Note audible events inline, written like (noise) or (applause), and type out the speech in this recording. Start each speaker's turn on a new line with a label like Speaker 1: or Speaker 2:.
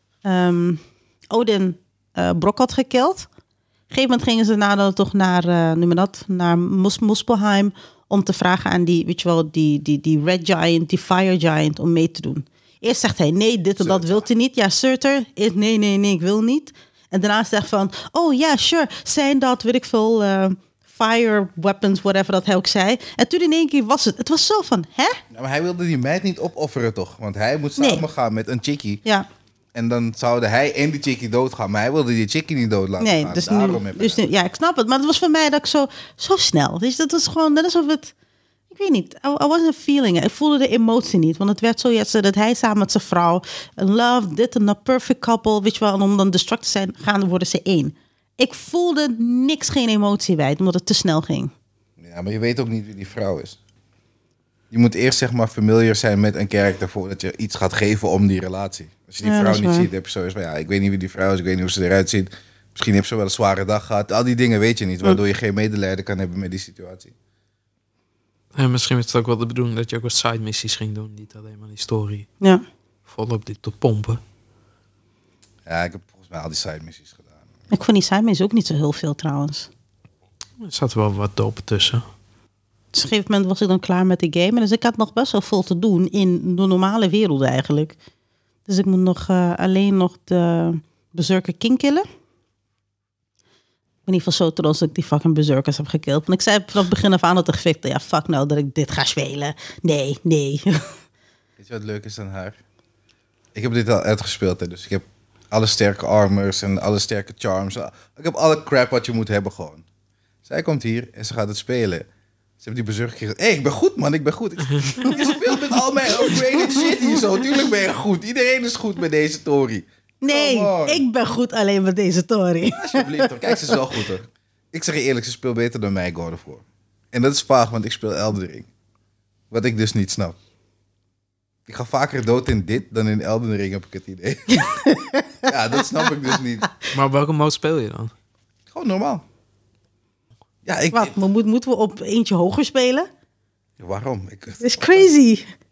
Speaker 1: ehm, Odin eh, Brok had gekild. Op een gegeven moment gingen ze nadat toch naar, eh noem maar dat, naar Mos Mospelheim om te vragen aan die, weet je wel, die, die, die Red Giant, die Fire Giant, om mee te doen. Eerst zegt hij nee, dit en dat wilt hij niet. Ja, Surter, eh, nee, nee, nee, ik wil niet. En daarna zegt van, oh ja, sure, zijn dat, weet ik veel, eh, fire weapons, whatever dat hij ook zei. En toen in één keer was het, het was zo van, hè?
Speaker 2: Nou, maar hij wilde die meid niet opofferen, toch? Want hij moet
Speaker 1: Nee.
Speaker 2: samen gaan met een chickie.
Speaker 1: Ja,
Speaker 2: En dan zouden hij en die chickie doodgaan. Maar hij wilde die chickie niet dood laten
Speaker 1: nee,
Speaker 2: gaan.
Speaker 1: dus
Speaker 2: Daarom
Speaker 1: nu,
Speaker 2: heb
Speaker 1: dus
Speaker 2: hij-
Speaker 1: nu, ja, ik snap het. Maar het was voor mij dat ik zo, zo snel. Dus dat was gewoon net alsof het, ik weet niet, I, I wasn't feeling it. Ik voelde de emotie niet, want het werd zoiets dat hij samen met zijn vrouw, een love, dit en dat, perfect couple, weet je wel. En om dan destruct te zijn, gaan worden ze één. Ik voelde niks, geen emotie bij, omdat het te snel ging.
Speaker 2: Ja, maar je weet ook niet wie die vrouw is. Je moet eerst zeg maar familiar zijn met een karakter voordat je iets gaat geven om die relatie. Als je die
Speaker 1: Ja, dat
Speaker 2: vrouw
Speaker 1: is
Speaker 2: niet
Speaker 1: waar.
Speaker 2: ziet, heb je sowieso van ja, ik weet niet wie die vrouw is, ik weet niet hoe ze eruit ziet. Misschien heeft ze wel een zware dag gehad. Al die dingen weet je niet, waardoor je geen medelijden kan hebben met die situatie.
Speaker 3: En misschien is het ook wel de bedoeling dat je ook wat side missies ging doen. Niet alleen maar die story.
Speaker 1: Ja.
Speaker 3: Volop dit te pompen.
Speaker 2: Ja, ik heb volgens mij al die side missies gedaan.
Speaker 1: Ik vond die Simons ook niet zo heel veel trouwens.
Speaker 3: Er zat wel wat dope tussen.
Speaker 1: Dus op een gegeven moment was ik dan klaar met de game. En Dus ik had nog best wel veel te doen in de normale wereld eigenlijk. Dus ik moet nog eh, alleen nog de Berserker King killen. ben in ieder geval zo trots dat ik die fucking berserkers heb gekild. Want ik zei vanaf het begin af aan dat ik fikte. Ja, fuck nou dat ik dit ga spelen. Nee, nee. (laughs)
Speaker 2: Weet je wat leuk is aan haar? Ik heb dit al uitgespeeld, hè, dus ik heb alle sterke armors en alle sterke charms. Ik heb alle crap wat je moet hebben gewoon. Zij komt hier en ze gaat het spelen. Ze hebben die bezorgd gezegd, hey, ik ben goed man, ik ben goed. Ik zeg, Je speelt met al mijn upgraded shit hier zo. Tuurlijk ben je goed. Iedereen is goed met deze Tory.
Speaker 1: Nee,
Speaker 2: Come on.
Speaker 1: ik ben goed alleen met deze (laughs) Tory.
Speaker 2: Alsjeblieft hoor. Kijk, ze is wel goed hoor. Ik zeg je eerlijk, ze speelt beter dan mij God of War. En dat is vaag, want ik speel Elden Ring. Wat ik dus niet snap. Ik ga vaker dood in dit dan in Elden Ring, heb ik het idee. ja, dat snap ik dus niet.
Speaker 3: Maar op welke mode speel je dan?
Speaker 2: Gewoon normaal. Ja, ik...
Speaker 1: Wat, maar moet, moeten we op eentje hoger spelen?
Speaker 2: Waarom? Ik,
Speaker 1: Dat is crazy.